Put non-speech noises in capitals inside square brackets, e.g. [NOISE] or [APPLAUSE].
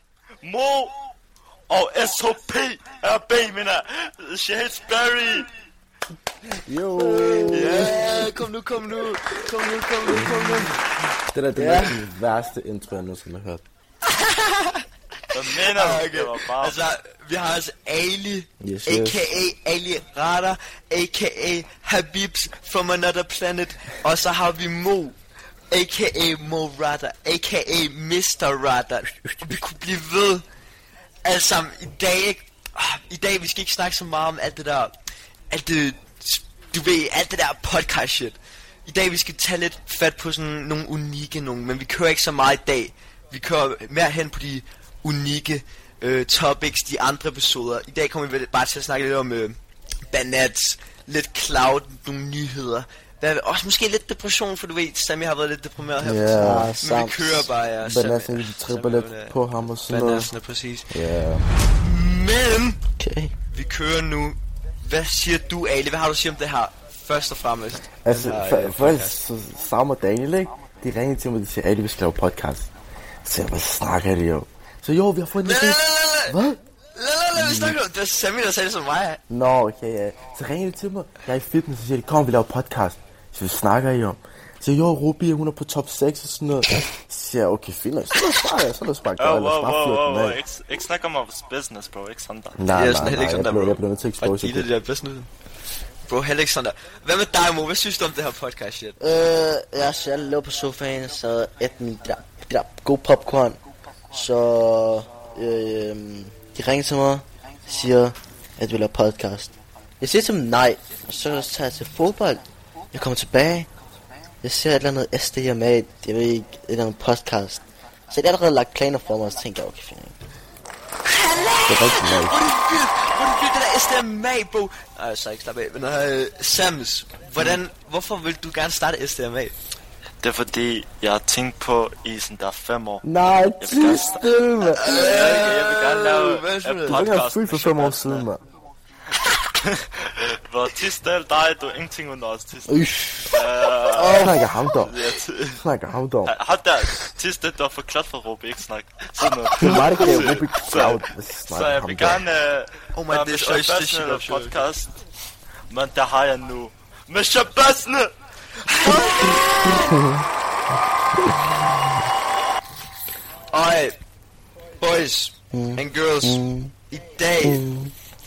Mo og SHP er bag mine uh, Shadesbury. Jo! Ja, kom nu, kom nu. Kom nu, kom nu, kom nu. Det der, det er den værste intro, jeg nogensinde har hørt. Hvad mener du? Okay. Det var bare... Altså, vi har altså Ali, Yes, yes. a.k.a. Ali Radar, a.k.a. Habibs from another planet. Og så har vi Mo, a.k.a. Mo Radar, a.k.a. Mr. Radar. Vi kunne blive ved. Altså, sammen i dag, ikke? Ah, I dag, vi skal ikke snakke så meget om alt det der, alt det, du ved, alt det der podcast shit. I dag, vi skal tage lidt fat på sådan nogle unikke nogle, men vi kører ikke så meget i dag. Vi kører mere hen på de unikke øh, topics, de andre episoder. I dag kommer vi vel bare til at snakke lidt om øh, banats, lidt cloud, nogle nyheder. Hvad, også måske lidt depression, for du ved, Sammy har været lidt deprimeret her. for tiden. Ja, men vi kører bare, ja. Banasen, vi tripper lidt på ham og sådan noget. Banasen er præcis. Ja. Men Okay. vi kører nu. Hvad siger du, Ali? Hvad har du at sige om det her? Først og fremmest. Altså, Den her, øh, for- podcast. først så Sam og Daniel, ikke? De ringede til mig, de siger, at vi skal lave podcast. Så jeg, hvad snakker de jo? Så jo, vi har fået en La, la, idé. la, la, la. Hvad? La, la, la, vi snakker om- Det var Sammy, der sagde det som mig. Nå, okay, ja. Så ringer de til mig. Jeg er i fitness, så siger de, kom, vi laver podcast. Så vi snakker I om. Så siger, jo, Ruby, hun er på top 6 og sådan noget. Så siger jeg, okay, fint, nok. så lad os bare, så lad os bare Oh, gøre, lad wow, os bare wow, flytte wow, den wow. af. Ikke, ikke snak om vores business, bro. Ikke sådan der. Nej, Det er nej, sådan nej, jeg Alexander, blev, bro. jeg blev nødt til at Og expose de det der bedst nu. Bro, Alexander. Hvad med dig, Mo? Hvad synes du om det her podcast shit? Øh, jeg selv lå på sofaen, så et min der, der god popcorn. Så øh, de ringer til mig, siger, at vi laver podcast. Jeg siger til dem nej, og så tager jeg til fodbold. Jeg kommer tilbage, jeg ser et eller andet SDMA, jeg ved ikke, et eller andet podcast. Så jeg har allerede lagt planer for mig, og så tænkte jeg, okay, fint. Det er rigtig nice. Hvor er det vildt, hvor er det vildt, det der SDMA, Bo. Nej, så ikke slap af. Men øh, Sams, hvordan, hvorfor vil du gerne starte SDMA? Det er fordi, jeg har tænkt på i sådan der fem år. Nej, Jeg vil tis gerne starte- stille, mand. Jeg, vil- jeg vil gerne lave Hvad en synes du? Du var ikke podcast. fyldt for fem år siden, mand. Hvor tisdag dig, du er ingenting under os tisdag. Øj, snakker ham dog. Snakker ham dog. Hold der, tisdag, du har forklaret for Ruby, ikke snak. [LAUGHS] Sådan noget. Det var det, der er Rubik Så- Cloud. Hvad Så snakker jeg ham vil dog? gerne øh, Oh my være days, med og jeg synes, det Shabbasne er sjovt. podcast. Men der har jeg nu. Med Shabbasne! Alright, boys and girls, i dag,